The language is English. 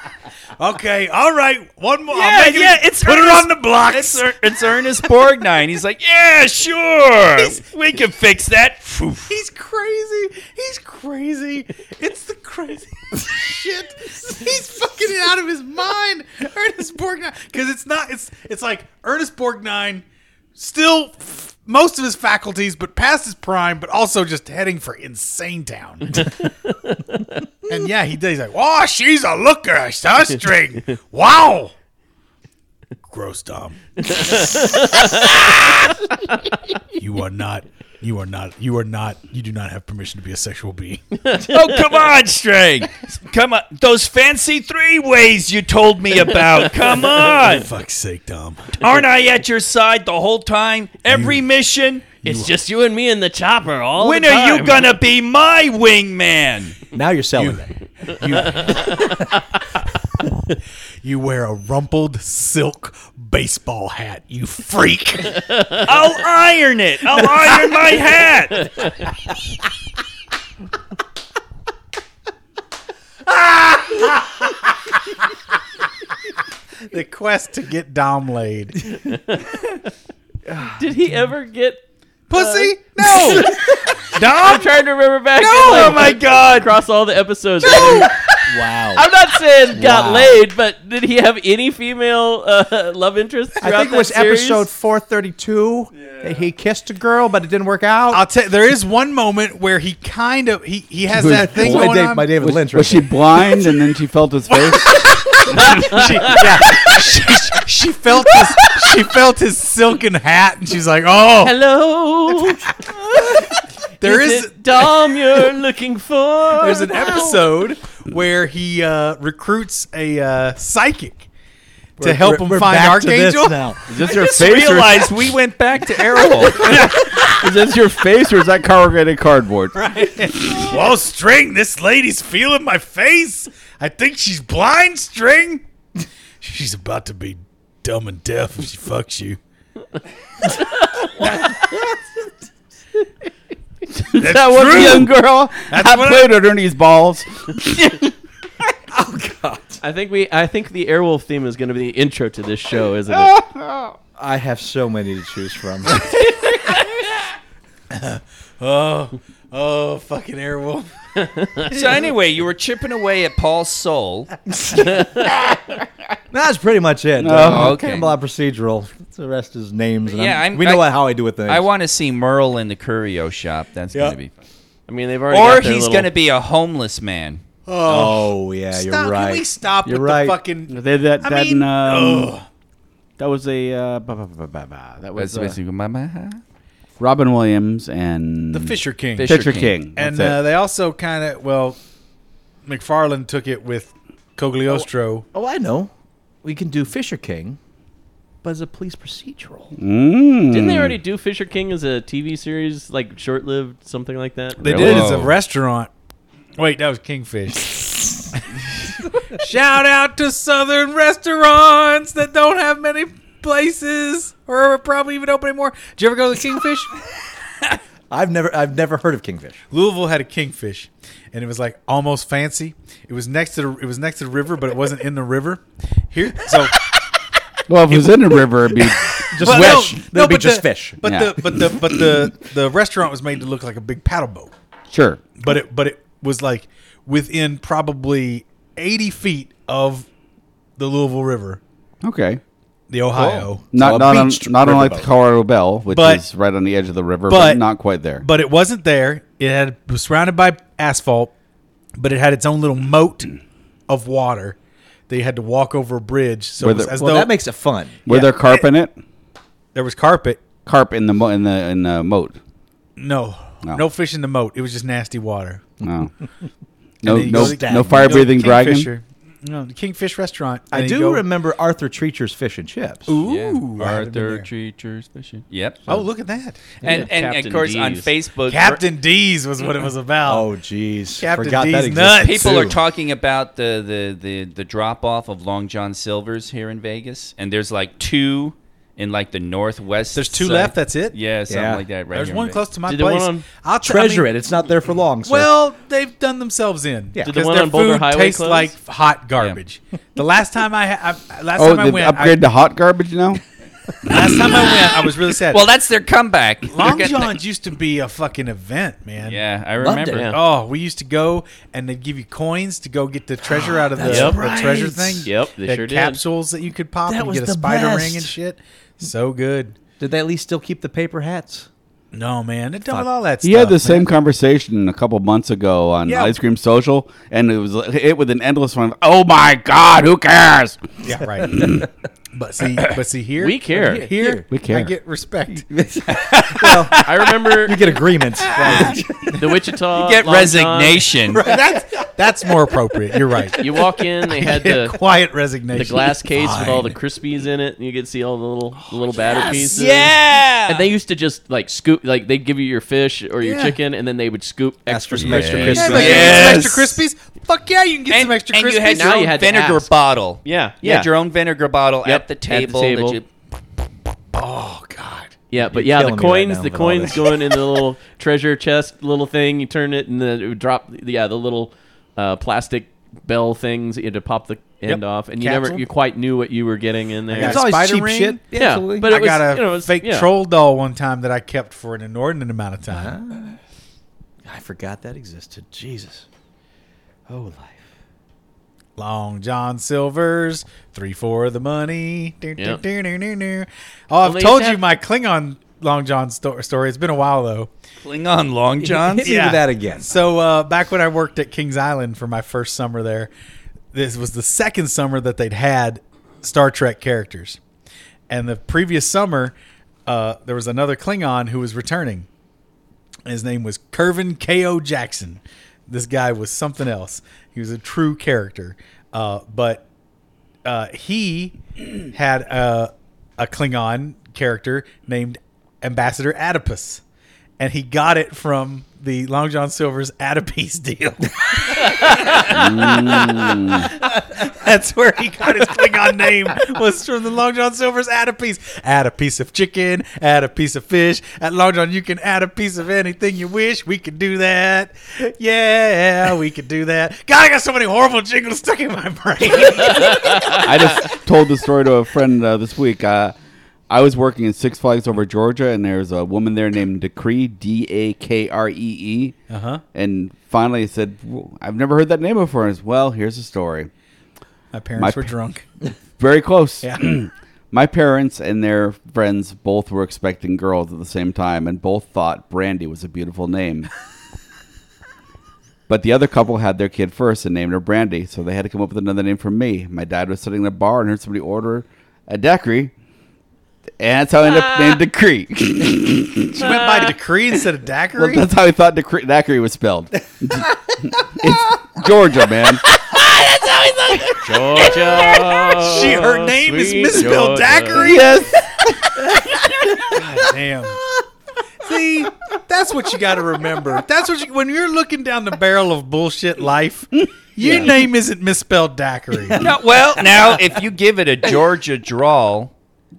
okay, all right. One more. Yeah, I'll make yeah, it, it's put it Ernest- on the blocks. It's, Er- it's Ernest Borgnine. He's like, "Yeah, sure, we can fix that." Poof. He's crazy. He's crazy. It's the crazy shit. He's fucking out of his mind. Ernest Borgnine. Because it's not. It's it's like Ernest Borgnine, still f- most of his faculties, but past his prime, but also just heading for insane town. and yeah, he does. He's like, oh, she's a looker, a string. Wow. Gross, Dom. you are not. You are not. You are not. You do not have permission to be a sexual being. oh, come on, String. Come on, those fancy three ways you told me about. Come on. Fuck's sake, Dom. Aren't I at your side the whole time? Every mission? it's just you and me in the chopper all When the time. are you gonna be my wingman? Now you're selling it. You wear a rumpled silk baseball hat, you freak. I'll iron it. I'll iron my hat. the quest to get Dom laid. Did he ever get? Pussy? No. I'm trying to remember back. No, oh my god. Across all the episodes, Wow. I'm not saying got Wow. laid, but did he have any female uh, love interest? I Throughout think it that was series? episode 432. that He kissed a girl, but it didn't work out. I'll tell. There is one moment where he kind of he he has that thing That's my, going Dave- on. my David Was, Lynch. was she right blind and then she felt his face? she, yeah, she, she felt his she felt his silken hat, and she's like, "Oh, Hello, there is is it Dom you're looking for? there's an episode where he uh, recruits a uh, psychic to there. help We're- him we're find back to this Archangel." now. Is this your face? Or is, we went back to Errol. this your face or is that corrugated cardboard? Whoa, String, this lady's feeling my face. I think she's blind, String. She's about to be dumb and deaf if she fucks you. That's that one young girl. I played underneath his balls. I think we. I think the Airwolf theme is going to be the intro to this show, isn't it? I have so many to choose from. Oh, oh, fucking Airwolf. so anyway, you were chipping away at Paul's soul. That's pretty much it. Oh, okay. Kind of a lot of procedural. The rest is names. And Yeah, I'm- I'm- we know I- how I do with things. I want to see Merle in the curio shop. That's Yeah. gonna be. Fun. I mean, they've already. Or got their he's little- gonna be a homeless man. oh yeah, stop. you're right. Can we stop You're with right. the fucking. They, that, I that, mean, um, ugh. that was a uh, ba- ba- ba- ba- ba. that That's was uh, basically my- my- Robin Williams and the Fisher King. Fish- Fisher King. King. and That's uh, it. they also kind of, well, McFarlane took it with Cogliostro. Oh, I know. We can do Fisher King, but as a police procedural. Mm. Didn't they already do Fisher King as a TV series, like short-lived, something like that? They Really? did. It's a Whoa. restaurant. Wait, that was Kingfish. Shout out to Southern restaurants that don't have many places or are probably even open anymore. Did you ever go to the Kingfish? I've never, I've never heard of Kingfish. Louisville had a Kingfish, and it was like almost fancy. It was next to the, it was next to the river, but it wasn't in the river. Here, so Well, if it was in a river, it'd be Just Well, fish. no, There'll no, be but just the- fish. But Yeah. the but the but the the restaurant was made to look like a big paddle boat. sure. but it but it was like within probably 80 feet of the Louisville River, Okay. the Ohio. So a Not not, on, beached not unlike riverboat. the Colorado Bell, which But- is right on the edge of the river, but, but- not quite there. But it wasn't there. It had it was surrounded by asphalt, but it had its own little moat of water. They had to walk over a bridge, so Were it was there- as Well, though that makes it fun. Were yeah. there carp in it? there was carpet. Carp in the mo- in the in the moat. No, No. no, fish in the moat. It was just nasty water. Oh. No. No, then you no, go to- no fire breathing dragon. Kingfisher. No, the Kingfish Restaurant. I And you do go- remember Arthur Treacher's fish and chips. Ooh, I haven't been Arthur there. Treacher's fishing. Yep. Oh, look at that! and Yeah, and Captain of course on D's. Facebook, Captain D's was what it was about. Oh, jeez. Captain Forgot D's that existed. nuts. people too. are talking about the the the, the drop off of Long John Silver's here in Vegas, and there's like two in like the northwest. There's two side. left. That's it. Yeah, something Yeah. like that. Right. There's here in one Vegas. close to my Did the place. one on- I'll t- I Treasure mean, it. It's not there for long. Sir. Well, they've done themselves in. Yeah. Did the 'Cause one their on Boulder food Highway tastes close? like hot garbage. The last time I, ha- I last Oh, time I they've went, I, upgraded to hot garbage now. last time I went, I was really sad. Well, that's their comeback. Long They're getting- John's used to be a fucking event, man. Yeah, I Loved it. remember. Yeah. Oh, we used to go and they'd give you coins to go get the treasure out of the, Yep. the treasure thing. Yep, they They sure did. capsules that you could pop That and was get a the spider best. ring and shit. So good. Did they at least still keep the paper hats? No, man. They're done with all that He stuff. had the man. same conversation a couple months ago on Yeah. Ice Cream Social, and it was it with an endless one. Oh my God, who cares? Yeah, right. but see, but see here, We care. Here, here We care. I get respect. I remember You get agreements. the Wichita. Get Long resignation. that's that's more appropriate. You're right. John. You walk in, they had Yeah, the quiet resignation. the glass case with all the crispies in it, and you could see all the little the little batter pieces. Yeah. And they used to just like scoop, like they'd give you your fish or your Yeah. chicken, and then they would scoop extra, for some extra crispies. extra crispies. Yeah, but you Yes. get some extra crispies. Fuck yeah, you can get and, some extra and crispies. you had Now your own you had to vinegar ask. bottle. Yeah, You had yeah. your own vinegar bottle Yep, at the at the table. table. That you, Oh, Yeah, but You're yeah, the killing me right coins, now the with all coins this. going in the little treasure chest, little thing. You turn it, and then it would drop. Yeah, the little uh, plastic bell things. You had to pop the end Yep. off, and you never, Capsule. you quite knew what you were getting in there. got It's always Spider cheap ring? shit. Yeah, Absolutely. but it I was, got a you know, it was- fake yeah. troll doll one time that I kept for an inordinate amount of time. Uh-huh. I forgot that existed. Jesus. Oh, life. Long John Silver's three for the money. Do, do, Yep. do, do, do, do. Oh, I've they used told to you have- my Klingon Long John sto- story. It's been a while though. Klingon Long Johns. Hit me with that again. So uh, back when I worked at Kings Island for my first summer there, this was the second summer that they'd had Star Trek characters, and the previous summer uh, there was another Klingon who was returning. His name was Curvin K.O. Jackson. This guy was something else. He was a true character, uh, but uh, he had a, a Klingon character named Ambassador Adipus, and he got it from the Long John Silver's Adipese deal. That's where he got his Klingon name was from the Long John Silver's Adipese. Add a piece of chicken, add a piece of fish. At Long John, you can add a piece of anything you wish. We could do that. Yeah, we could do that. God, I got so many horrible jingles stuck in my brain. I just told the story to a friend uh, this week. Uh, I was working in Six Flags over Georgia, and there's a woman there named Decree D A K R E E. Uh huh. And finally, I said, "Well, "I've never heard that name before." And I said, well, here's the story. My My parents were pa- drunk. Very close. Yeah. My parents and their friends both were expecting girls at the same time, and both thought Brandy was a beautiful name. but the other couple had their kid first and named her Brandy, so they had to come up with another name for me. My dad was sitting in a bar and heard somebody order a daiquiri, and that's how I ended up named Decree. She went by decree instead of daiquiri. that's how I thought Decree- daiquiri was spelled. it's Georgia, man. Georgia. she, her name is sweet misspelled Georgia. daiquiri. yes. Damn. See, that's what you got to remember. That's what you, when you're looking down the barrel of bullshit life, your name isn't misspelled daiquiri. No, well, now if you give it a Georgia drawl,